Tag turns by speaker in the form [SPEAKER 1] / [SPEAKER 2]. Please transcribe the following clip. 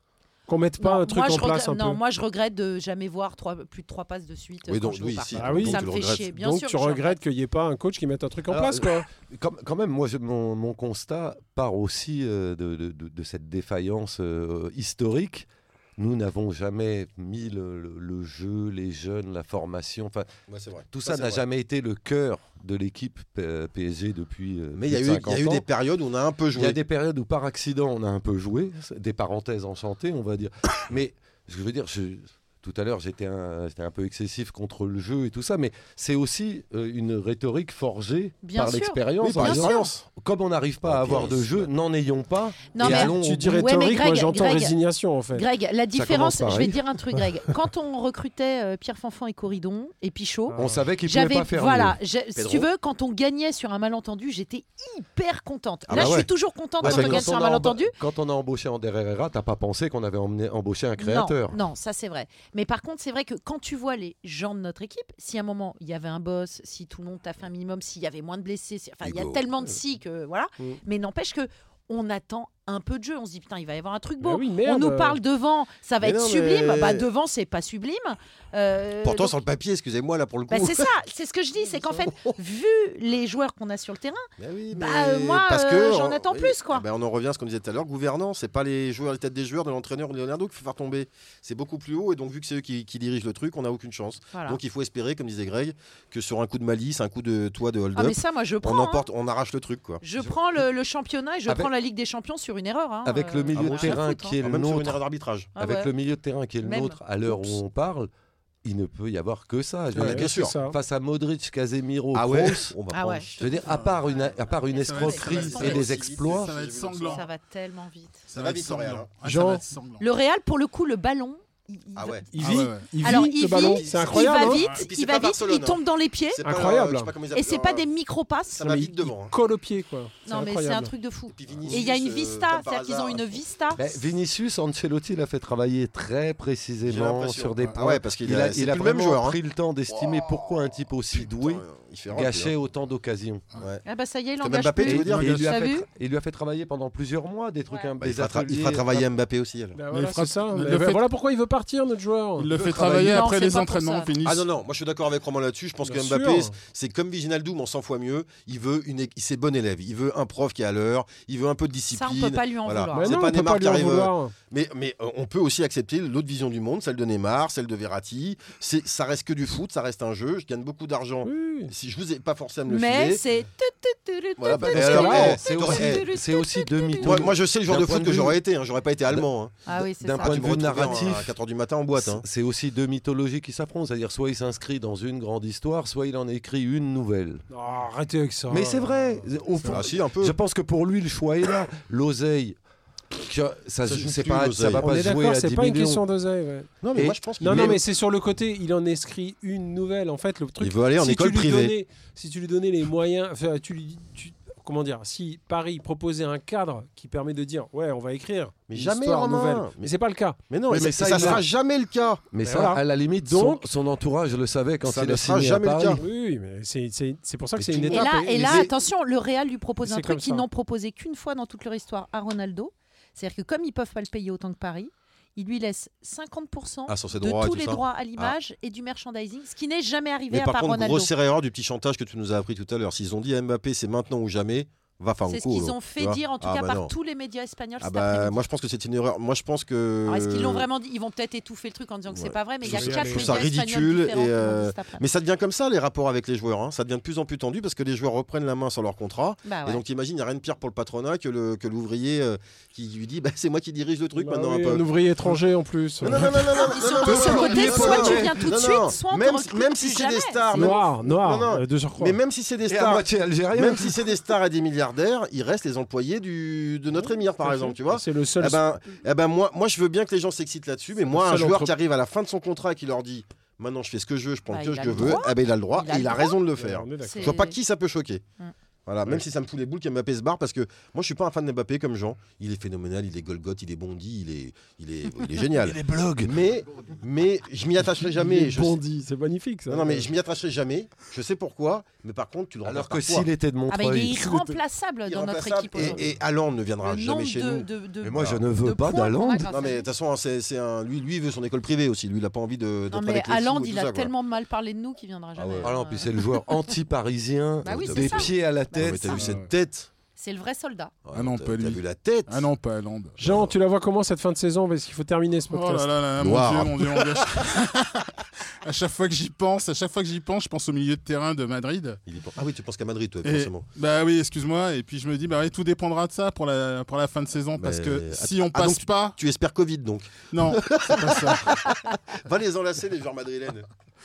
[SPEAKER 1] Qu'on mette pas
[SPEAKER 2] Non,
[SPEAKER 1] un truc
[SPEAKER 2] moi,
[SPEAKER 1] en
[SPEAKER 2] je
[SPEAKER 1] place
[SPEAKER 2] regrette-
[SPEAKER 1] un
[SPEAKER 2] non,
[SPEAKER 1] peu.
[SPEAKER 2] moi je regrette de jamais voir trois, plus de trois passes de suite. euh,
[SPEAKER 3] Oui,
[SPEAKER 2] quand
[SPEAKER 3] donc,
[SPEAKER 2] je
[SPEAKER 3] oui,
[SPEAKER 2] joue au
[SPEAKER 3] si.
[SPEAKER 2] parc.
[SPEAKER 1] Ah oui.
[SPEAKER 3] donc
[SPEAKER 2] ça
[SPEAKER 3] tu
[SPEAKER 2] me
[SPEAKER 3] le
[SPEAKER 2] fait
[SPEAKER 3] regrettes.
[SPEAKER 2] chier. Bien
[SPEAKER 1] Donc
[SPEAKER 2] sûr,
[SPEAKER 1] tu
[SPEAKER 2] je regrette.
[SPEAKER 1] regrettes qu'il n'y ait pas un coach qui mette un truc en
[SPEAKER 4] Alors,
[SPEAKER 1] place quoi.
[SPEAKER 4] Quand, quand même, moi, je- mon, mon constat part aussi euh, de, de- de- de cette défaillance euh, historique. Nous n'avons jamais mis le, le- le jeu, les jeunes, la formation. Enfin,
[SPEAKER 3] Ouais, c'est vrai.
[SPEAKER 4] tout ça
[SPEAKER 3] c'est
[SPEAKER 4] n'a
[SPEAKER 3] vrai.
[SPEAKER 4] jamais été le cœur de l'équipe P- PSG depuis. euh,
[SPEAKER 3] Mais il
[SPEAKER 4] plus
[SPEAKER 3] y a
[SPEAKER 4] de
[SPEAKER 3] eu, il y
[SPEAKER 4] 50
[SPEAKER 3] a eu
[SPEAKER 4] ans.
[SPEAKER 3] des périodes où on a un peu
[SPEAKER 4] Il y
[SPEAKER 3] joué.
[SPEAKER 4] a des périodes où par accident on a un peu joué, c'est des parenthèses enchantées, on va dire. Mais ce que je veux dire, je- tout à l'heure j'étais un, j'étais un peu excessif contre le jeu et tout ça, mais c'est aussi euh, une rhétorique forgée
[SPEAKER 2] Bien
[SPEAKER 4] par
[SPEAKER 2] sûr.
[SPEAKER 4] l'expérience.
[SPEAKER 3] Oui, par
[SPEAKER 4] en
[SPEAKER 2] Bien
[SPEAKER 4] disant,
[SPEAKER 2] sûr. Euh,
[SPEAKER 4] Comme on n'arrive pas
[SPEAKER 3] Oh,
[SPEAKER 4] à avoir
[SPEAKER 3] purée,
[SPEAKER 4] de
[SPEAKER 3] c'est
[SPEAKER 4] jeu, n'en ayons pas.
[SPEAKER 2] Non,
[SPEAKER 4] et
[SPEAKER 2] mais-
[SPEAKER 4] allons au
[SPEAKER 1] Tu dis
[SPEAKER 4] bout.
[SPEAKER 2] Ouais, mais
[SPEAKER 1] rhétorique, moi
[SPEAKER 2] Greg,
[SPEAKER 1] j'entends
[SPEAKER 2] Greg-
[SPEAKER 1] résignation en fait.
[SPEAKER 2] Greg, la différence,
[SPEAKER 4] commence par
[SPEAKER 2] je vais
[SPEAKER 4] Yves.
[SPEAKER 2] te dire un truc, Greg. Quand on recrutait euh, Pierre Fanfan et Coridon et
[SPEAKER 1] Ah,
[SPEAKER 2] Pichot,
[SPEAKER 4] On savait qu'il ne
[SPEAKER 2] j'avais.
[SPEAKER 4] pouvait pas faire
[SPEAKER 2] Voilà,
[SPEAKER 4] mieux.
[SPEAKER 2] j'ai- si
[SPEAKER 3] Pedro.
[SPEAKER 2] tu veux, quand on gagnait sur un malentendu, j'étais hyper contente.
[SPEAKER 4] Ah
[SPEAKER 2] Là,
[SPEAKER 4] bah
[SPEAKER 2] je
[SPEAKER 4] ouais.
[SPEAKER 2] suis toujours contente
[SPEAKER 4] Ouais,
[SPEAKER 2] quand
[SPEAKER 4] mais
[SPEAKER 2] on gagne sur
[SPEAKER 4] on
[SPEAKER 2] un
[SPEAKER 4] a emba-
[SPEAKER 2] malentendu.
[SPEAKER 4] quand on a embauché Ander Herrera, t'as pas pensé qu'on avait emmené- embauché un créateur.
[SPEAKER 2] Non, non, ça c'est vrai. Mais par contre, c'est vrai que quand tu vois les gens de notre équipe, si à un moment il y avait un boss, si tout le monde t'a fait un minimum, s'il y avait moins de blessés, c'est- enfin il y a
[SPEAKER 3] Hugo.
[SPEAKER 2] tellement de si que voilà.
[SPEAKER 1] Mm.
[SPEAKER 2] Mais n'empêche que on attend un peu de jeu. On se dit putain, il va y avoir un truc
[SPEAKER 1] Bah
[SPEAKER 2] beau.
[SPEAKER 1] oui,
[SPEAKER 2] on
[SPEAKER 1] merde.
[SPEAKER 2] nous parle devant, ça va
[SPEAKER 3] Mais
[SPEAKER 2] être
[SPEAKER 3] non,
[SPEAKER 2] sublime.
[SPEAKER 3] mais-
[SPEAKER 2] Bah devant, c'est pas sublime. Euh,
[SPEAKER 3] Pourtant,
[SPEAKER 2] donc-
[SPEAKER 3] sur le papier, excusez-moi, là, pour le coup.
[SPEAKER 2] Bah, c'est ça, c'est ce que je dis, c'est qu'en fait, vu les joueurs qu'on a sur le terrain,
[SPEAKER 3] Mais oui,
[SPEAKER 2] Bah,
[SPEAKER 3] mais
[SPEAKER 2] euh, moi,
[SPEAKER 3] parce que
[SPEAKER 2] euh, j'en
[SPEAKER 3] on-
[SPEAKER 2] attends
[SPEAKER 3] oui,
[SPEAKER 2] plus, quoi.
[SPEAKER 3] ah ben, on en revient à ce qu'on disait tout à l'heure. Gouvernance, c'est pas les joueurs, les têtes des joueurs de l'entraîneur Leonardo qu'il faut faire tomber. C'est beaucoup plus haut et donc vu que c'est eux qui, qui dirigent le truc, on n'a aucune chance.
[SPEAKER 2] voilà.
[SPEAKER 3] Donc il faut espérer, comme disait Greg, que sur un coup de malice, un coup de toit de
[SPEAKER 2] ah
[SPEAKER 3] hold-up,
[SPEAKER 2] mais ça, moi je prends.
[SPEAKER 3] on
[SPEAKER 2] hein.
[SPEAKER 3] emporte, on arrache le truc quoi.
[SPEAKER 2] Je prends le, le championnat et je
[SPEAKER 4] Avec-
[SPEAKER 2] prends la Ligue des Champions sur une erreur. hein.
[SPEAKER 4] Avec le
[SPEAKER 2] Euh,
[SPEAKER 4] milieu
[SPEAKER 3] ah bon,
[SPEAKER 4] de
[SPEAKER 2] rien à
[SPEAKER 4] terrain
[SPEAKER 2] foutre, hein.
[SPEAKER 4] qui est
[SPEAKER 3] Ah,
[SPEAKER 4] le
[SPEAKER 3] même sur une
[SPEAKER 4] nôtre,
[SPEAKER 3] erreur d'arbitrage.
[SPEAKER 2] Ah
[SPEAKER 4] avec
[SPEAKER 2] ouais.
[SPEAKER 4] le milieu de terrain qui est le
[SPEAKER 2] Même.
[SPEAKER 4] nôtre, à l'heure
[SPEAKER 2] Oups.
[SPEAKER 4] où on parle, il ne peut y avoir que ça. Je veux
[SPEAKER 1] Ouais,
[SPEAKER 4] dire,
[SPEAKER 3] bien
[SPEAKER 1] c'est
[SPEAKER 3] sûr.
[SPEAKER 1] ça.
[SPEAKER 4] face à Modric, Casemiro,
[SPEAKER 3] Ah ouais,
[SPEAKER 4] Kroos,
[SPEAKER 3] on va
[SPEAKER 2] Ah
[SPEAKER 3] prendre-
[SPEAKER 2] ouais.
[SPEAKER 4] je veux dire, à part une, à part une
[SPEAKER 2] Ça va être- ça va
[SPEAKER 4] escroquerie
[SPEAKER 2] être-
[SPEAKER 4] et des exploits,
[SPEAKER 5] Ça va être sanglant.
[SPEAKER 2] Ça va tellement vite.
[SPEAKER 5] Ça va être
[SPEAKER 3] vite, le Real,
[SPEAKER 5] sanglant.
[SPEAKER 3] hein.
[SPEAKER 5] Ah, ça
[SPEAKER 1] Jean-
[SPEAKER 5] va être sanglant.
[SPEAKER 2] Le Real, pour le coup, le ballon. Il, il
[SPEAKER 3] Ah
[SPEAKER 2] va-
[SPEAKER 3] ouais.
[SPEAKER 1] Il
[SPEAKER 5] Ah
[SPEAKER 1] vit,
[SPEAKER 5] ouais, ouais.
[SPEAKER 1] il vit
[SPEAKER 2] Alors, il
[SPEAKER 1] le ballon,
[SPEAKER 2] vit,
[SPEAKER 1] c'est
[SPEAKER 2] Il
[SPEAKER 1] incroyable.
[SPEAKER 2] va
[SPEAKER 1] hein.
[SPEAKER 3] Et
[SPEAKER 2] vite,
[SPEAKER 3] puis, c'est
[SPEAKER 2] il
[SPEAKER 3] pas
[SPEAKER 2] va vite,
[SPEAKER 3] Barcelone,
[SPEAKER 2] il tombe dans les pieds.
[SPEAKER 3] C'est pas,
[SPEAKER 1] Incroyable.
[SPEAKER 3] euh, je sais pas comment ils
[SPEAKER 2] Et c'est
[SPEAKER 3] appellent,
[SPEAKER 2] pas
[SPEAKER 3] euh,
[SPEAKER 2] des micro-passes.
[SPEAKER 3] Ça va
[SPEAKER 1] Non, mais
[SPEAKER 3] vite devant. hein.
[SPEAKER 1] Colle au pied quoi. C'est
[SPEAKER 2] Non, mais c'est un
[SPEAKER 1] incroyable.
[SPEAKER 2] truc de fou.
[SPEAKER 3] puis
[SPEAKER 2] Et il y a une
[SPEAKER 3] Vinicius, euh,
[SPEAKER 2] vista,
[SPEAKER 3] comme par
[SPEAKER 2] c'est-à-dire qu'ils ont
[SPEAKER 3] hasard.
[SPEAKER 2] une vista.
[SPEAKER 4] Ben, Vinicius, Ancelotti l'a fait travailler très
[SPEAKER 3] J'ai
[SPEAKER 4] précisément
[SPEAKER 3] l'impression.
[SPEAKER 4] sur des
[SPEAKER 5] Ah
[SPEAKER 4] points.
[SPEAKER 3] Ah ouais, parce qu'il
[SPEAKER 4] il a,
[SPEAKER 3] c'est
[SPEAKER 4] il a
[SPEAKER 3] plus le
[SPEAKER 4] vraiment
[SPEAKER 3] même joueur. hein.
[SPEAKER 4] pris le temps d'estimer
[SPEAKER 3] Wow.
[SPEAKER 4] pourquoi un type aussi
[SPEAKER 3] Putain,
[SPEAKER 4] doué
[SPEAKER 3] euh, il fait hein. rentrer,
[SPEAKER 4] gâchait
[SPEAKER 3] hein.
[SPEAKER 4] autant d'occasions.
[SPEAKER 2] Ah bah ça y est, il
[SPEAKER 3] Parce que
[SPEAKER 2] engage
[SPEAKER 3] Mbappé,
[SPEAKER 4] Et,
[SPEAKER 3] tu veux
[SPEAKER 2] plus.
[SPEAKER 3] dire,
[SPEAKER 4] et il lui a
[SPEAKER 2] T'as
[SPEAKER 4] fait
[SPEAKER 2] vu
[SPEAKER 4] tra- il lui a fait travailler pendant plusieurs mois des trucs
[SPEAKER 2] Ouais.
[SPEAKER 4] un
[SPEAKER 3] Bah,
[SPEAKER 4] des
[SPEAKER 3] il, fera tra- il
[SPEAKER 4] ateliers-
[SPEAKER 3] fera travailler Mbappé aussi. alors.
[SPEAKER 1] Ben
[SPEAKER 5] Mais
[SPEAKER 1] voilà,
[SPEAKER 5] il
[SPEAKER 1] c'est
[SPEAKER 5] fera-
[SPEAKER 1] ça.
[SPEAKER 5] le
[SPEAKER 1] Ben
[SPEAKER 5] fait-
[SPEAKER 1] Voilà pourquoi il veut partir notre joueur.
[SPEAKER 5] Il le fait
[SPEAKER 2] travailler.
[SPEAKER 5] travailler
[SPEAKER 2] Non,
[SPEAKER 5] après
[SPEAKER 2] c'est
[SPEAKER 5] les
[SPEAKER 2] pas pour
[SPEAKER 5] entraînements,
[SPEAKER 2] ça.
[SPEAKER 5] finis.
[SPEAKER 3] Ah non, non, moi je suis d'accord avec Romain là-dessus. Je pense
[SPEAKER 1] Bien
[SPEAKER 3] que Mbappé,
[SPEAKER 1] sûr.
[SPEAKER 3] c'est comme Viginaldum, en 100 fois mieux. Il veut une, é- c'est bon élève. Il veut un prof qui est à l'heure. Il veut un peu de
[SPEAKER 2] Ça,
[SPEAKER 3] discipline.
[SPEAKER 2] on peut pas lui en
[SPEAKER 3] Voilà.
[SPEAKER 1] Ben
[SPEAKER 2] vouloir.
[SPEAKER 3] C'est
[SPEAKER 1] non,
[SPEAKER 3] pas
[SPEAKER 1] on peut
[SPEAKER 3] Neymar
[SPEAKER 1] pas lui
[SPEAKER 3] qui
[SPEAKER 1] en
[SPEAKER 3] arrive, euh,
[SPEAKER 1] vouloir.
[SPEAKER 3] Mais, mais euh, on peut aussi accepter l'autre vision du monde, celle de Neymar, celle de Verratti. C'est, ça reste que du foot, ça reste un jeu. Je gagne beaucoup d'argent.
[SPEAKER 1] Oui.
[SPEAKER 3] Si je vous ai pas forcé à me le
[SPEAKER 2] Mais
[SPEAKER 3] filer.
[SPEAKER 2] c'est.
[SPEAKER 3] Voilà, bah,
[SPEAKER 1] Parce
[SPEAKER 3] eh,
[SPEAKER 1] que
[SPEAKER 3] alors,
[SPEAKER 1] là,
[SPEAKER 3] eh,
[SPEAKER 4] C'est
[SPEAKER 3] t'aurais-
[SPEAKER 4] aussi,
[SPEAKER 3] eh,
[SPEAKER 4] c'est aussi demi-tour.
[SPEAKER 3] moi, moi, je sais le genre
[SPEAKER 4] D'un
[SPEAKER 3] de
[SPEAKER 4] point
[SPEAKER 3] foot
[SPEAKER 4] de
[SPEAKER 3] que
[SPEAKER 4] vue-
[SPEAKER 3] j'aurais été. hein. J'aurais pas été allemand. hein.
[SPEAKER 2] Ah oui, c'est
[SPEAKER 4] D'un
[SPEAKER 2] ça.
[SPEAKER 3] Ah,
[SPEAKER 4] point
[SPEAKER 3] tu
[SPEAKER 4] de
[SPEAKER 3] me
[SPEAKER 4] vue
[SPEAKER 3] retrouves en-
[SPEAKER 4] narratif.
[SPEAKER 3] à 4h du matin en boîte. hein.
[SPEAKER 4] C'est aussi deux mythologies qui s'affrontent, c'est-à-dire soit il s'inscrit dans une grande histoire, soit il en écrit une nouvelle.
[SPEAKER 1] Oh, arrêtez avec ça.
[SPEAKER 4] Mais c'est vrai, au fond,
[SPEAKER 3] Ah si, un peu.
[SPEAKER 4] je pense que pour lui le choix est là. L'oseille, que ça,
[SPEAKER 3] Ça
[SPEAKER 4] se-
[SPEAKER 3] joue
[SPEAKER 4] c'est
[SPEAKER 3] plus,
[SPEAKER 4] pas, ça
[SPEAKER 3] l'oseille.
[SPEAKER 4] va
[SPEAKER 1] On
[SPEAKER 4] pas
[SPEAKER 1] est
[SPEAKER 4] se jouer
[SPEAKER 1] d'accord,
[SPEAKER 4] à 10
[SPEAKER 1] c'est pas une
[SPEAKER 4] millions.
[SPEAKER 1] question d'oseille. ouais.
[SPEAKER 3] Non, mais
[SPEAKER 4] Et-
[SPEAKER 3] moi je pense. qu'il
[SPEAKER 1] Non, non,
[SPEAKER 3] est-
[SPEAKER 1] mais c'est sur le côté, il en inscrit une nouvelle. En fait, le truc.
[SPEAKER 3] Il veut aller en
[SPEAKER 1] si
[SPEAKER 3] école
[SPEAKER 1] tu lui
[SPEAKER 3] privée.
[SPEAKER 1] donnais- si tu lui donnais les moyens, enfin, tu lui dis- tu- comment dire, si Paris proposait un cadre qui permet de dire, ouais, on va écrire.
[SPEAKER 3] Mais
[SPEAKER 1] une
[SPEAKER 3] jamais,
[SPEAKER 1] histoire
[SPEAKER 3] Romain.
[SPEAKER 1] nouvelle. Mais,
[SPEAKER 3] Mais-
[SPEAKER 1] c'est pas le cas.
[SPEAKER 3] Mais non,
[SPEAKER 4] Oui,
[SPEAKER 3] et
[SPEAKER 4] mais
[SPEAKER 3] ça,
[SPEAKER 4] ça,
[SPEAKER 3] ça
[SPEAKER 4] il
[SPEAKER 3] sera
[SPEAKER 4] a-
[SPEAKER 3] jamais le cas.
[SPEAKER 4] Mais ça,
[SPEAKER 1] voilà.
[SPEAKER 4] à la limite,
[SPEAKER 1] Donc-
[SPEAKER 4] son, son entourage le savait quand
[SPEAKER 3] Ça
[SPEAKER 4] il
[SPEAKER 3] ne
[SPEAKER 4] a
[SPEAKER 3] sera
[SPEAKER 4] signé
[SPEAKER 3] jamais le
[SPEAKER 4] à Paris.
[SPEAKER 3] cas.
[SPEAKER 1] Oui, oui, mais c'est- c'est c'est pour ça que
[SPEAKER 3] Mais
[SPEAKER 1] c'est
[SPEAKER 3] tout
[SPEAKER 1] une
[SPEAKER 3] le
[SPEAKER 2] Et
[SPEAKER 1] étape.
[SPEAKER 2] là,
[SPEAKER 1] et-
[SPEAKER 2] et là, attention, le Real lui propose
[SPEAKER 1] C'est
[SPEAKER 2] un
[SPEAKER 1] comme
[SPEAKER 2] truc qu'ils
[SPEAKER 1] ça.
[SPEAKER 2] n'ont proposé qu'une fois dans toute leur histoire à Ronaldo. C'est-à-dire que comme ils peuvent pas le payer autant que Paris, ils lui laissent 50%
[SPEAKER 3] Ah, sur ses
[SPEAKER 2] de
[SPEAKER 3] droits et
[SPEAKER 2] tous
[SPEAKER 3] tout
[SPEAKER 2] les
[SPEAKER 3] ça.
[SPEAKER 2] droits à l'image et du merchandising, ce qui n'est jamais arrivé
[SPEAKER 3] Mais
[SPEAKER 2] à
[SPEAKER 3] par
[SPEAKER 2] part
[SPEAKER 3] contre,
[SPEAKER 2] Ronaldo.
[SPEAKER 3] grosse erreur du petit chantage que tu nous as appris tout à l'heure. S'ils ont dit à Mbappé, c'est maintenant ou jamais, va faire un
[SPEAKER 2] C'est ce
[SPEAKER 3] coup,
[SPEAKER 2] qu'ils
[SPEAKER 3] là.
[SPEAKER 2] ont
[SPEAKER 3] Tu
[SPEAKER 2] fait
[SPEAKER 3] vois
[SPEAKER 2] dire, en tout
[SPEAKER 3] Ah
[SPEAKER 2] cas,
[SPEAKER 3] bah
[SPEAKER 2] par
[SPEAKER 3] non.
[SPEAKER 2] tous les médias espagnols
[SPEAKER 3] Ah
[SPEAKER 2] cet
[SPEAKER 3] bah,
[SPEAKER 2] après-midi.
[SPEAKER 3] moi je pense que c'est une erreur. Moi je pense que.
[SPEAKER 2] Alors, Ah, est-ce qu'ils l'ont vraiment dit Ils vont peut-être étouffer le truc en disant que
[SPEAKER 3] Ouais.
[SPEAKER 2] c'est pas vrai, mais il y a
[SPEAKER 1] Je trouve
[SPEAKER 2] quatre
[SPEAKER 1] ça
[SPEAKER 2] médias
[SPEAKER 3] ridicule
[SPEAKER 2] espagnols différents
[SPEAKER 3] et,
[SPEAKER 2] qui l'ont dit
[SPEAKER 3] euh,
[SPEAKER 2] cet après-midi.
[SPEAKER 3] Mais ça devient comme ça les rapports avec les joueurs. hein. Ça devient de plus en plus tendu parce que les joueurs reprennent la main sur leur contrat.
[SPEAKER 2] Bah ouais.
[SPEAKER 3] Et donc imagine, il n'y a rien de pire pour le patronat que le- que l'ouvrier euh, qui lui dit bah, c'est moi qui dirige le truc
[SPEAKER 1] Bah
[SPEAKER 3] maintenant
[SPEAKER 1] oui,
[SPEAKER 3] un peu.
[SPEAKER 1] un ouvrier étranger en plus. Euh,
[SPEAKER 3] Non, non, non, non, non, non,
[SPEAKER 2] Et
[SPEAKER 3] non,
[SPEAKER 2] surtout,
[SPEAKER 3] non,
[SPEAKER 2] Ah, sur
[SPEAKER 3] non,
[SPEAKER 2] le côté,
[SPEAKER 3] non,
[SPEAKER 2] soit
[SPEAKER 3] non,
[SPEAKER 2] tu
[SPEAKER 3] non,
[SPEAKER 2] viens tout de
[SPEAKER 3] non,
[SPEAKER 2] suite,
[SPEAKER 3] non.
[SPEAKER 2] soit on te
[SPEAKER 3] même,
[SPEAKER 2] recrute
[SPEAKER 3] même
[SPEAKER 2] plus
[SPEAKER 3] si c'est
[SPEAKER 2] jamais.
[SPEAKER 3] des stars, même-
[SPEAKER 1] Noir, noir,
[SPEAKER 3] Non, non.
[SPEAKER 1] euh, de surcroît.
[SPEAKER 3] mais même si c'est des
[SPEAKER 4] Et à
[SPEAKER 3] stars,
[SPEAKER 4] moitié
[SPEAKER 1] Ah,
[SPEAKER 4] algérien.
[SPEAKER 3] même si c'est des stars et des milliardaires, il reste les employés du, de notre émir par exemple, tu vois.
[SPEAKER 1] C'est le seul.
[SPEAKER 3] Eh ben, eh ben moi, moi, je veux bien que les gens s'excitent là-dessus, mais moi, un
[SPEAKER 1] seul
[SPEAKER 3] joueur
[SPEAKER 1] entre-
[SPEAKER 3] qui arrive à la fin de son contrat et qui leur dit maintenant je fais ce que je veux, je prends
[SPEAKER 2] Bah,
[SPEAKER 3] le que
[SPEAKER 2] il a
[SPEAKER 3] je
[SPEAKER 2] le
[SPEAKER 3] veux,
[SPEAKER 2] droit.
[SPEAKER 3] eh ben, il a le droit
[SPEAKER 2] Il a
[SPEAKER 3] et il
[SPEAKER 2] le
[SPEAKER 3] a
[SPEAKER 2] droit.
[SPEAKER 3] raison de le
[SPEAKER 1] Ouais,
[SPEAKER 3] faire.
[SPEAKER 1] on est d'accord.
[SPEAKER 3] Je vois pas qui ça peut choquer.
[SPEAKER 2] Mm.
[SPEAKER 3] Voilà, même si ça me fout les boules qu'Mbappé se barre, parce que moi je suis pas un fan d'Mbappé comme Jean. Il est phénoménal, il est Golgoth, il est Bondi, il est, il est, il est génial.
[SPEAKER 4] Les blogs
[SPEAKER 3] Mais, mais je m'y attacherai jamais. Je sais-
[SPEAKER 1] Bondi, c'est magnifique ça.
[SPEAKER 3] Non, non, mais je m'y attacherai jamais. Je sais pourquoi, mais par contre, tu le
[SPEAKER 4] Alors
[SPEAKER 3] remplaces
[SPEAKER 4] que
[SPEAKER 3] par quoi
[SPEAKER 4] s'il était de
[SPEAKER 2] Ah bah, il est
[SPEAKER 4] Montreuil.
[SPEAKER 2] irremplaçable dans notre
[SPEAKER 3] Irremplaçable.
[SPEAKER 2] équipe aujourd'hui.
[SPEAKER 3] Et, et Haaland ne viendra
[SPEAKER 2] Le
[SPEAKER 3] jamais
[SPEAKER 2] nombre
[SPEAKER 3] chez
[SPEAKER 2] de, Ah,
[SPEAKER 3] nous.
[SPEAKER 2] de, de-
[SPEAKER 4] Mais moi, je
[SPEAKER 2] de
[SPEAKER 4] ne veux pas
[SPEAKER 2] points qu'on a
[SPEAKER 4] d'Alland.
[SPEAKER 2] grâce à
[SPEAKER 3] Non mais de
[SPEAKER 2] lui.
[SPEAKER 3] toute façon, hein, c'est c'est un... lui, lui il veut son école privée aussi. Lui, il a pas envie de.
[SPEAKER 2] Non
[SPEAKER 3] d'être
[SPEAKER 2] mais
[SPEAKER 3] avec les
[SPEAKER 2] Haaland,
[SPEAKER 3] sous et
[SPEAKER 2] il
[SPEAKER 3] tout
[SPEAKER 2] a
[SPEAKER 3] ça, quoi.
[SPEAKER 2] tellement mal parlé de nous qu'il viendra jamais.
[SPEAKER 3] ouais.
[SPEAKER 2] Euh,
[SPEAKER 4] Ah non, puis c'est le joueur anti-parisien,
[SPEAKER 2] Bah oui, c'est
[SPEAKER 4] des
[SPEAKER 2] ça.
[SPEAKER 4] pieds à la
[SPEAKER 3] Ah,
[SPEAKER 4] tête.
[SPEAKER 3] mais t'as
[SPEAKER 5] Ah,
[SPEAKER 3] vu
[SPEAKER 5] ouais.
[SPEAKER 3] cette tête
[SPEAKER 2] c'est le vrai soldat.
[SPEAKER 5] Ah non,
[SPEAKER 3] t'as-
[SPEAKER 5] pas
[SPEAKER 3] T'as
[SPEAKER 5] lui.
[SPEAKER 3] vu la tête
[SPEAKER 5] Ah non, pas Hollande.
[SPEAKER 1] Jean, tu la vois comment cette fin de saison Parce qu'il faut terminer ce
[SPEAKER 5] Oh
[SPEAKER 1] podcast.
[SPEAKER 5] là là là,
[SPEAKER 3] Noir.
[SPEAKER 5] mon dieu, mon dieu, mon dieu. à chaque fois que j'y pense, à chaque fois que j'y pense, je pense au milieu de terrain de Madrid.
[SPEAKER 3] Il est pas- Ah oui, tu penses qu'à Madrid, toi,
[SPEAKER 5] Et-
[SPEAKER 3] forcément.
[SPEAKER 5] Bah oui, excuse-moi. Et puis je me dis, bah oui, tout dépendra de ça pour la, pour la fin de saison. Parce
[SPEAKER 3] Mais-
[SPEAKER 5] que
[SPEAKER 3] att-
[SPEAKER 5] si on
[SPEAKER 3] ah,
[SPEAKER 5] passe
[SPEAKER 3] donc
[SPEAKER 5] pas.
[SPEAKER 3] Tu espères Covid donc.
[SPEAKER 5] Non, c'est pas ça.
[SPEAKER 3] Va les enlacer, les joueurs madrilènes.